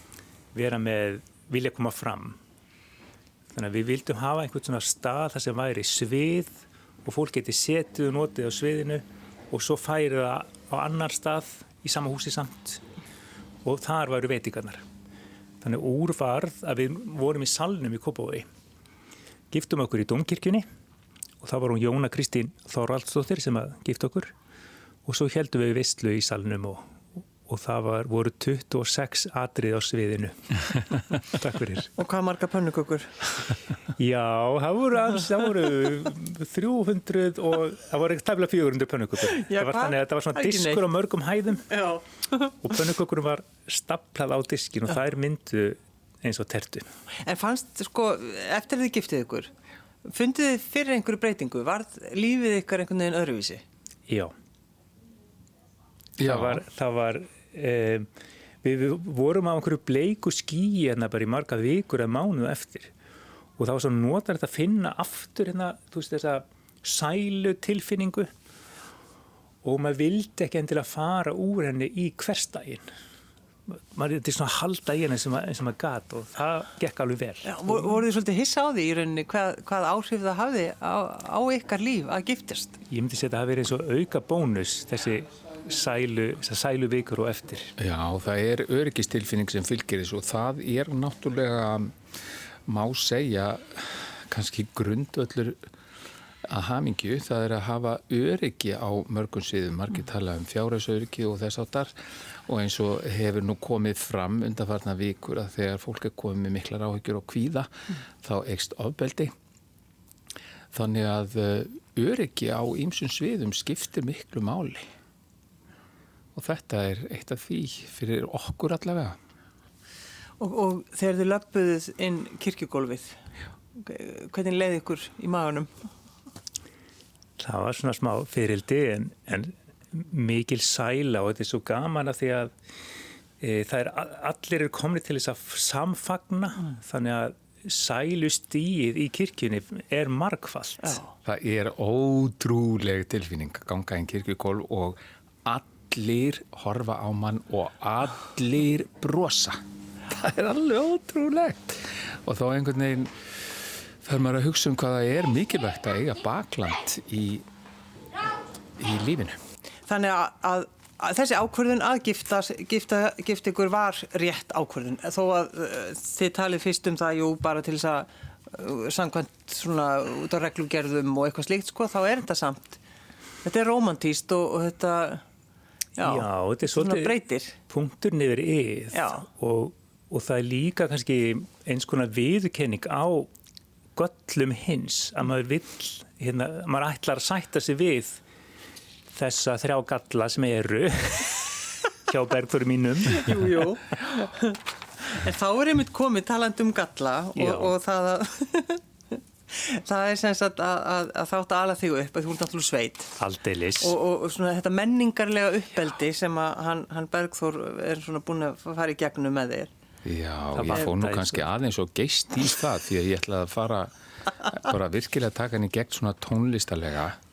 vera með vilja koma fram. Þannig að við vildum hafa einhvern svona stað þar sem væri svið og fólk geti setið og notið á sviðinu og svo færi það á annar stað í sama húsi samt. Og þar væru veitingarnar. Þannig úrvarð að við vorum í salnum í Kópavogi. Giftum okkur í Dómkirkjunni og þá var hún Jóna Kristín Þorvaldsdóttir sem að gifta okkur og svo heldum við vistlu í salnum og, og það var, voru 26 atrið á sviðinu. Takk fyrir. Og hvað marga pönnukökur? Já, það voru, alls, það voru 300 og það voru ekki tafla 400 pönnukökur. Já, það var þannig að þetta var svona diskur á mörgum hæðum. Já. og pönnukökurum var staplað á diskin og þær myndu eins og tertu. En fannst, sko, eftir þið giftið ykkur, fundið þið fyrir einhverju breytingu? Varð lífið ykkar einhvern veginn öðruvísi? Já, Já, það var, það var um, við, við vorum á einhverju bleiku skíi hérna bara í marga vikur eða mánuð eftir. Og það var svo notar þetta að finna aftur hérna, þú veist þessa sælu tilfinningu og maður vildi ekki endilega fara úr henni í hverstaginn maður er svona að halda í henni sem að, sem að gat og það gekk alveg vel. Já, vor, voru þið svolítið hissa á því í rauninni hvað, hvað áhrif það hafði á, á ykkar líf að giftast? ég myndi setja að það hafi verið eins og auka bónus þessi sælu, sælu vikur og eftir. Já, það er öryggistilfinning sem fylgir þessu og það er náttúrulega, má segja, kannski grundvöldur að hamingju, það er að hafa öryggi á mörgum síðum, margir tala um fjárhagsöryggi og þess áttar og eins og hefur nú komið fram undanfarnar vikur að þegar fólk er komið með miklar áhyggjur og kvíða, þá ekst ofbeldi. Þannig að eh, öryggi á ýmsum sviðum skiptir miklu máli og þetta er eitt af því fyrir okkur allavega. Og, og þegar þið löpuðuð inn kirkjugólfið, hvernig leiði ykkur í maðunum? það var svona smá fyrildi en, en mikil sæla og þetta er svo gaman að því að e, það er allir eru komni til þess að samfagna mm. þannig að sælustíið í kirkjunni er markfallt. Já. Það er ótrúleg tilfinning að ganga einn kirkjukól og allir horfa á mann og allir brosa. Það er alveg ótrúlegt og þá einhvern veginn þarf maður að hugsa um hvað það er mikilvægt að eiga bakland í, í lífinu. Þannig að, að, að þessi ákvörðun að gifta, gifta, gifta ykkur var rétt ákvörðun þó að uh, þið talið fyrst um það jú bara til þess að uh, samkvæmt svona út á reglugerðum og eitthvað slíkt sko þá er þetta samt þetta er romantíst og, og þetta já, já þetta er breytir punktur niður yð og, og það er líka kannski eins konar viðkenning á göllum hins að maður vill, hérna, maður ætlar að sætta sig við þessa þrjá galla sem eru hjá bergfórum mínum. Jú, jú. En þá er einmitt komið taland um galla og, og það að það er sem sagt að, að, að þátt að ala þig upp að þú ert náttúrulega sveit. Aldeilis. Og, og, og svona þetta menningarlega uppeldi sem að hann, hann Bergþór er svona búin að fara í gegnum með þér. Já, ég fóð nú kannski aðeins og geist í það því að ég ætlaði að fara bara virkilega að taka henni gegn svona tónlistalega